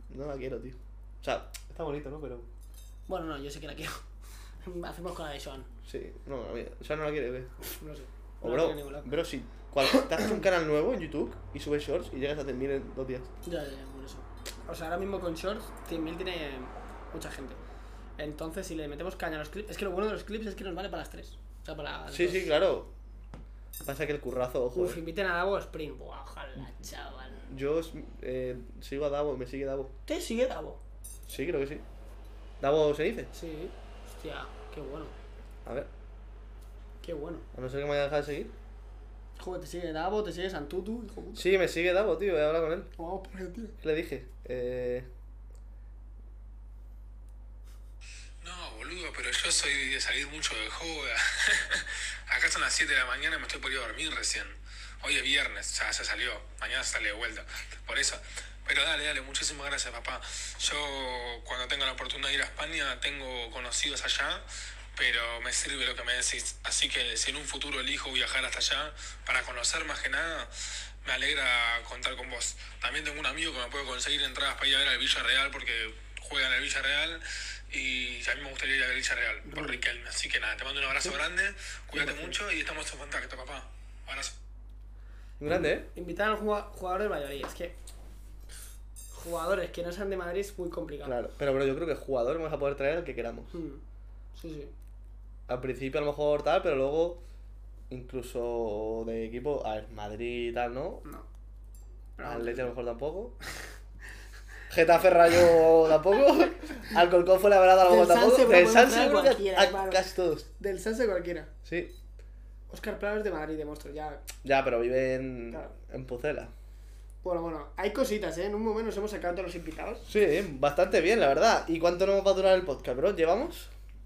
No la quiero, tío. O sea, está bonito, ¿no? Pero. Bueno, no, yo sé que la quiero. Hacemos con la de Sean. Sí, no, a mí, o sea, no la quiere, ¿ves? No sé. O No la Oh, bro, quiero ni volar. bro, si cual- te haces un canal nuevo en YouTube y subes shorts y llegas a 100.000 en dos días. Ya, ya, ya, por eso. O sea, ahora mismo con Shorts, 100.000 tiene mucha gente. Entonces, si le metemos caña a los clips. Es que lo bueno de los clips es que nos vale para las tres. O sea, para. las Sí, dos. sí, claro. Pasa que el currazo, ojo. Uf, eh. inviten a Davo Spring. Buah, ojalá, chaval. Yo eh, sigo a Davo, me sigue Davo. ¿Te sigue Davo? Sí, creo que sí. Davo se dice. Sí. Hostia, qué bueno. A ver, Qué bueno. a no ser que me haya dejado de seguir. Joder, te sigue Davo, te sigue Santutu, hijo puta. Sí, me sigue Davo, tío, he hablado con él. Vamos por ahí, tío. ¿Qué le dije? Eh, No, boludo, pero yo soy de salir mucho de joda. Acá son las 7 de la mañana y me estoy por ir a dormir recién. Hoy es viernes, ya se salió. Mañana sale de vuelta. Por eso. Pero dale, dale, muchísimas gracias, papá. Yo, cuando tenga la oportunidad de ir a España, tengo conocidos allá, pero me sirve lo que me decís. Así que si en un futuro elijo viajar hasta allá, para conocer más que nada, me alegra contar con vos. También tengo un amigo que me puede conseguir entradas para ir a ver al Villarreal porque juega en el Villarreal y a mí me gustaría ir a ver el Villarreal por Riquelme. Así que nada, te mando un abrazo grande, cuídate mucho y estamos en contacto, papá. Abrazo. un grande, ¿eh? Invitar al jugua- jugador del Valladolid. Es que. Jugadores que no sean de Madrid es muy complicado. Claro, pero bro, yo creo que jugador vamos a poder traer al que queramos. Hmm. Sí, sí. Al principio a lo mejor tal, pero luego incluso de equipo, al Madrid y tal, ¿no? No. Pero Al Leche a lo mejor tampoco. Getafe Rayo tampoco. Alcorcón fue la verdad Del algo tampoco. Sanse Del podemos Sanse traer creo que cualquiera, a- hermano. casi todos. Del Sanse cualquiera. Sí. Oscar Plavas de Madrid, de monstruo. Ya. Ya, pero vive en, Claro. en Pucela. Bueno, bueno. Hay cositas, ¿eh? En un momento nos hemos sacado todos los invitados. Sí, bastante bien, la verdad. ¿Y cuánto nos va a durar el podcast, bro? ¿Llevamos?